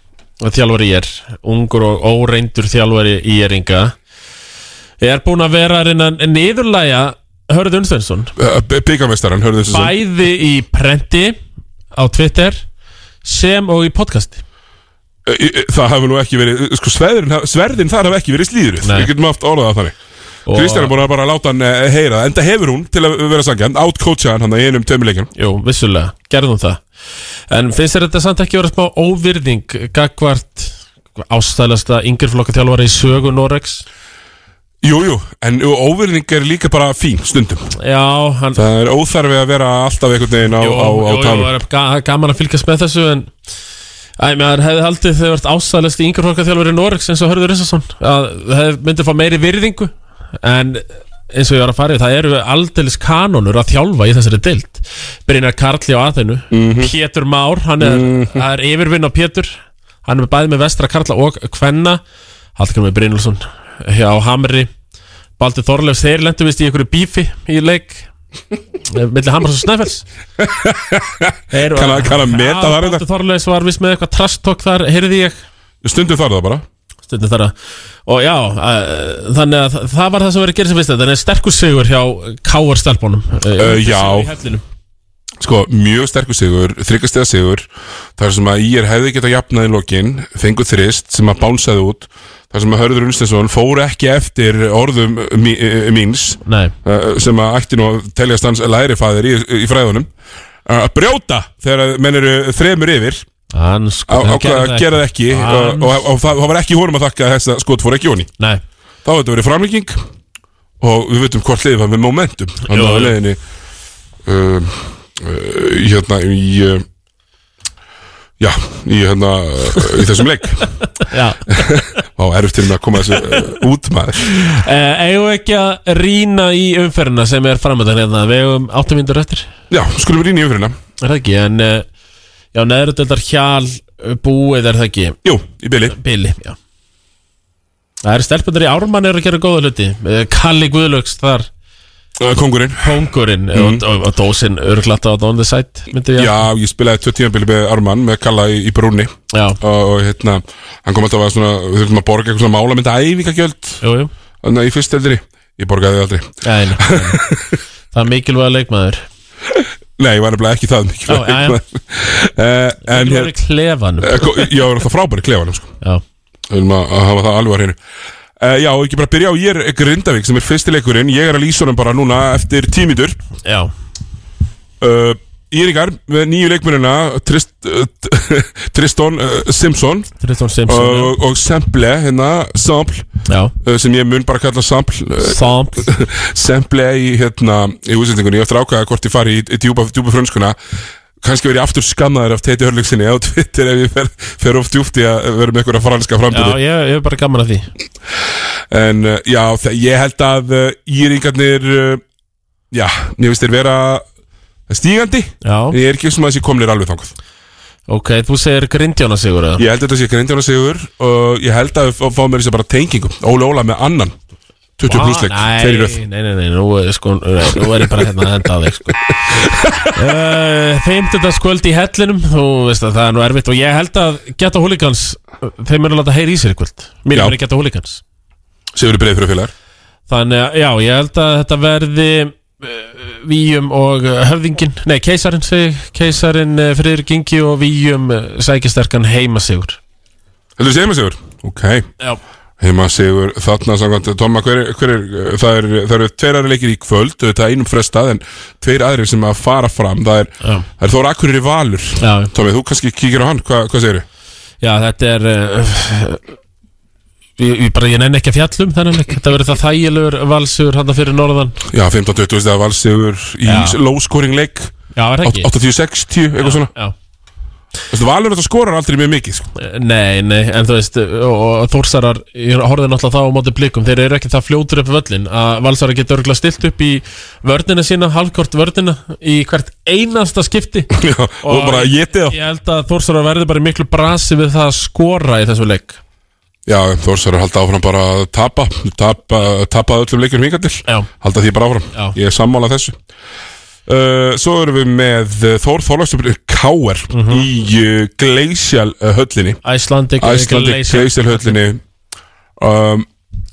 Þjálfari ég er, ungur og óreindur þjálfari í eringa Er búin að vera að reyna að niðurlæja Hörð Unstensson Byggamestaran, eh, hörðu þessu Bæði í prenti á Twitter sem og í podcasti Eh, Það hafa nú ekki verið, sko sverðin, sverðin þar hafa ekki verið slíðrið Nei. Við getum haft orðað það þannig Og- Kristján er búin að bara láta hann eh, heyra það Enda hefur hún, til að vera sangjan, outcoacha hann hann í einum tömuleikin Jú, vissulega, gerðum það En finnst þér þetta samt ekki vera smá óvirðing Gagvart ástælasta yngri flokka þjálfari í sögu Norex Jú, jú, en óvirðing er líka bara fín stundum Já, hann Það er óþarfi að vera alltaf einhvern veginn á, Jú, á, á jú, jú, tánum það er ga gaman að fylgjast með þessu en Æ, maður hefði haldið þegar vart ástæðlist í yngur þjálfur í Noregs eins og Hörður Rissason að það myndi fá meiri virðingu en eins og ég var að fara í það eru aldeilis kanonur að þjálfa í þessari deild Brynjar Karli á aðeinu Mhm. Pétur Már, hann er, mm er yfirvinn á Pétur hann er bæði með vestra Karla og Kvenna Hallgrimur Brynjálsson hjá Hamri Baldur Þorleifs, þeir lendu vist í einhverju bífi í leik millir Hamars og Snæfells Kann að- kann að meta þar þetta Baldur Þorleifs var vist með eitthvað trash talk þar, heyrði ég Stundum þar það bara Stundum þar að Og já, uh, þannig að þa- það var það sem verið að gera sem fyrst Þannig að sterkur sigur hjá Káar stelpunum Eh, Uh, já. Sko, mjög sterkur sigur, þryggastega sigur Þar sem að ég hefði getað jafnað í lokin Fengu þrist sem að bánsaði út Þar sem að Hörður Unstensson fór ekki eftir orðum mí, eh, míns Nei. Sem að ætti nú að teljast hans lærifaðir í, í fræðunum Eh, Að brjóta þegar menn eru þremur yfir Hann sko Á- ákvað að gera það ekki eh, og, og, og, og það það var ekki honum að þakka að þessa skot fór ekki honi Nei. þá hefði þetta verið framlíking og við veitum hvort leiði var með momentum hann Jú, var jú. leiðinni um, uh, hérna í uh, já, í hérna uh, í þessum leik Já. á erfitt til með að koma þessu uh, út maður Uh, eigum við ekki að rýna í umferðina sem er framöndan hérna Við eigum áttum myndur eftir Já, skulum rýna í umferðina Er það ekki, en uh, Já, neðrutöldar hjal uh, búið er það ekki Jú, í byli Byli, já Það eru stelpunar í Ármann eru að gera góða hluti Uh, Kalli Guðlöks þar Kongurinn Kongurinn Mhm. og, og, og dósin örglatt á On The Side myndi ég Já, ég spilaði tvö tímanbili með Arman með Kalla í, í Brúni Já. og, og hérna, hann kom alltaf að svona við þurfum að borga eitthvað svona málamynda æfingagjöld Jú, jú Þannig að í fyrst eldri, ég borgaði aldrei Nei, nei, nei. Það er mikilvæga leikmaður Nei, ég var nefnilega ekki það mikil Já, já, já. uh, En Mikilvægur í klefanum. Eh, ko- Já, það var alltaf frábæri klefanum sko. Já Við erum að, að hafa það alveg að hreinu uh, Já, ekki bara byrja á ég er Grindavík sem er fyrstileikurinn Ég er að lýsa honum bara núna eftir tímitur Já uh, Íringar með nýju leikmennina Trist, uh, Tristan uh, Simpson Tristan Simpson, já. Og, og Semple, hérna, Sample Já. uh, Sem ég mun bara kalla Sample uh, Sample Semple í, hérna, í útsendingunni Ég eftir að ákvaða hvort ég fari í, í djúpa, djúpa frönskuna kannski verið aftur skammaður af Teiti Hörlöksinni á Twitter ef ég fer, fer of djúpt í að vera með einhverja franska Já, frambyrði ég, ég er bara gaman að því En uh, já, þe- ég held að uh, Íringarnir uh, Já, mér finnst þeir vera stígandi Já. Ég er ekki sem að þessi komnir alveg þangað Ok, þú segir Grindjóna Sigur eða? Ég held að þetta sé grindjána sigur Og ég held að við fá- fáum mér þessi bara tengingu Óla Óla með annan 20 pluss leik, tveir í röð. Nei, nei, nei, nei, nú, er- sko, nú er ég bara hérna að enda á þig sko. uh, Fimmtudagskvöld í hellinum Þú veist að það er nú erfitt Og ég held að geta húlikans Þeim eru að láta heyri í sér í kvöld Mér Já. er bara geta húlikans Sigur breið fyrir félagar Þannig að, já, ég held að þetta verði uh, Víum og uh, höfðingin Nei, keisarin segi ég. Keisarin uh, fyrir gengi og Víum uh, Sækisterkan heimasigur Heldur þessi heimasigur? Ok Já Heimasigur þarna samkvæmt Tóma, hver, er- hver er, það, er, það eru tveir aðri leikir í kvöld Það er einum frestað en tveir aðri sem að fara fram Það er, Já. það er Þóra Akureyri Valur Já. Tómi, þú kannski kíkir á hann, Hva, hvað segir þau? Já, þetta er uh, ég, ég bara, ég nenni ekki að fjallum þennan leik Þetta verður það þægilegur valsugur hann fyrir norðan Já, 15-20 stæða Valsigur í Já. low scoring leik Já, er það ekki? 80-60, eitthvað svona Já Þessu, Valur þetta skorar aldrei mjög mikið sko. Nei, nei, en þú veist og, og Þórsarar, ég horfði náttúrulega þá á móti blikum þeir eru ekki það fljótur upp völlin að Valsarar getur örgulega stilt upp í vörnina sína, halvkort vörnina í hvert einasta skipti Já, og bara étið á. Ég held að Þórsarar verður bara í miklu brasi við það að skora í þessu leik Já, Þórsar er að halda áfram bara að tapa Tapa, tapa öllum leikjum hinga til Já. Halda því bara áfram Já. Ég er sammála þessu uh, Svo erum við með uh, Þór Þorlagsjöfn Káer Mhm. Í uh, Gleisjál höllinni Æslandi Æslandik Gleisjál höllinni um,